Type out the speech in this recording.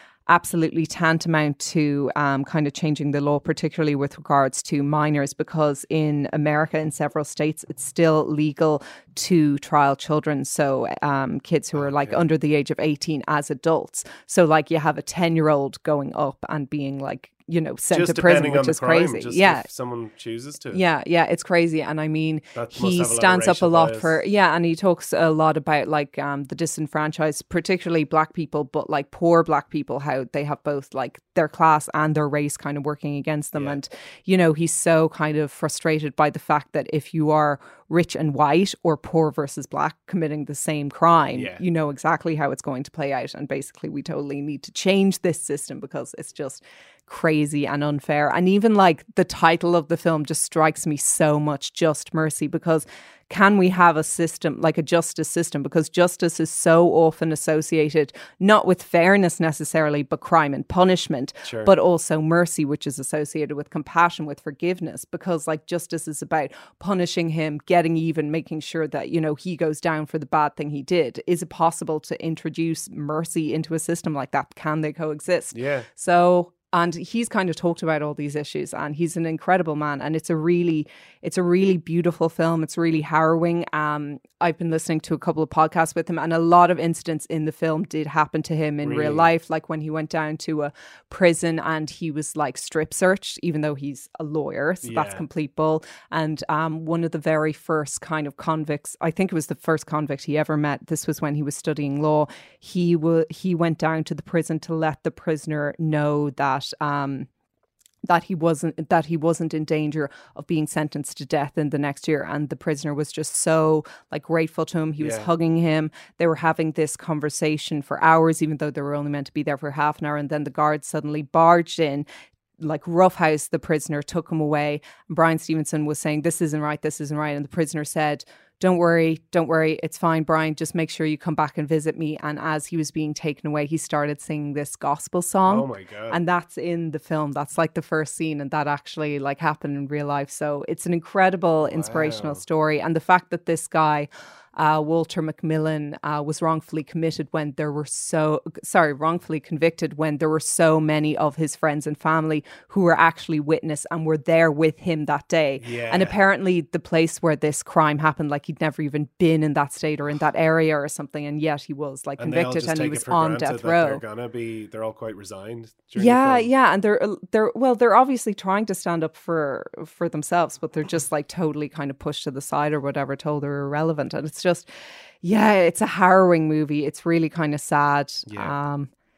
absolutely tantamount to um, kind of changing the law particularly with regards to minors because in america in several states it's still legal to trial children so um, kids who are like under the age of 18 as adults so like you have a 10 year old going up and being like you know sent Just to prison depending on which the is crime, crazy just yeah if someone chooses to. yeah, yeah, it's crazy. And I mean, That must he have a lot of stands up a racial lot bias. for yeah, and he talks a lot about like um the disenfranchised, particularly black people, but like poor black people, how they have both like their class and their race kind of working against them. And you know, he's so kind of frustrated by the fact that if you are rich and white or poor versus black committing the same crime, Yeah. you know exactly how it's going to play out. And basically, we totally need to change this system because it's just crazy and unfair. And even like the title of the film just strikes me so much just mercy because can we have a system like a justice system? Because justice is so often associated not with fairness necessarily, but crime and punishment, but also mercy, which is associated with compassion, with forgiveness. Because like justice is about punishing him, getting even, making sure that, you know, he goes down for the bad thing he did. Is it possible to introduce mercy into a system like that? Can they coexist? Yeah. So and he's kind of talked about all these issues and he's an incredible man and it's a really it's a really beautiful film it's really harrowing um i've been listening to a couple of podcasts with him and a lot of incidents in the film did happen to him in real life like when he went down to a prison and he was like strip searched even though he's a lawyer so that's Yeah. complete bull and um one of the very first kind of convicts i think it was the first convict he ever met this was when he was studying law he wa he went down to the prison to let the prisoner know that um that he wasn't that he wasn't in danger of being sentenced to death in the next year and the prisoner was just so like grateful to him he was Yeah. hugging him they were having this conversation for hours even though they were only meant to be there for half an hour and then the guards suddenly barged in like roughhouse the prisoner took him away and brian stevenson was saying this isn't right this isn't right and the prisoner said don't worry don't worry it's fine brian just make sure you come back and visit me and as he was being taken away he started singing this gospel song Oh my god. and that's in the film that's like the first scene and that actually like happened in real life so it's an incredible inspirational Wow. story and the fact that this guy uh, Walter Macmillan uh, was wrongfully committed when there were so sorry wrongfully convicted when there were so many of his friends and family who were actually witness and were there with him that day. Yeah. And apparently, the place where this crime happened, like he'd never even been in that state or in that area or something, and yet he was like and they all convicted just and he take it was for on granted death that row. They're gonna be. They're all quite resigned. during the Yeah, film. yeah, and they're uh, they're well, they're obviously trying to stand up for for themselves, but they're just like totally kind of pushed to the side or whatever, told they're irrelevant, and it's just, yeah, it's a harrowing movie. It's really kind of sad. Yeah. Um,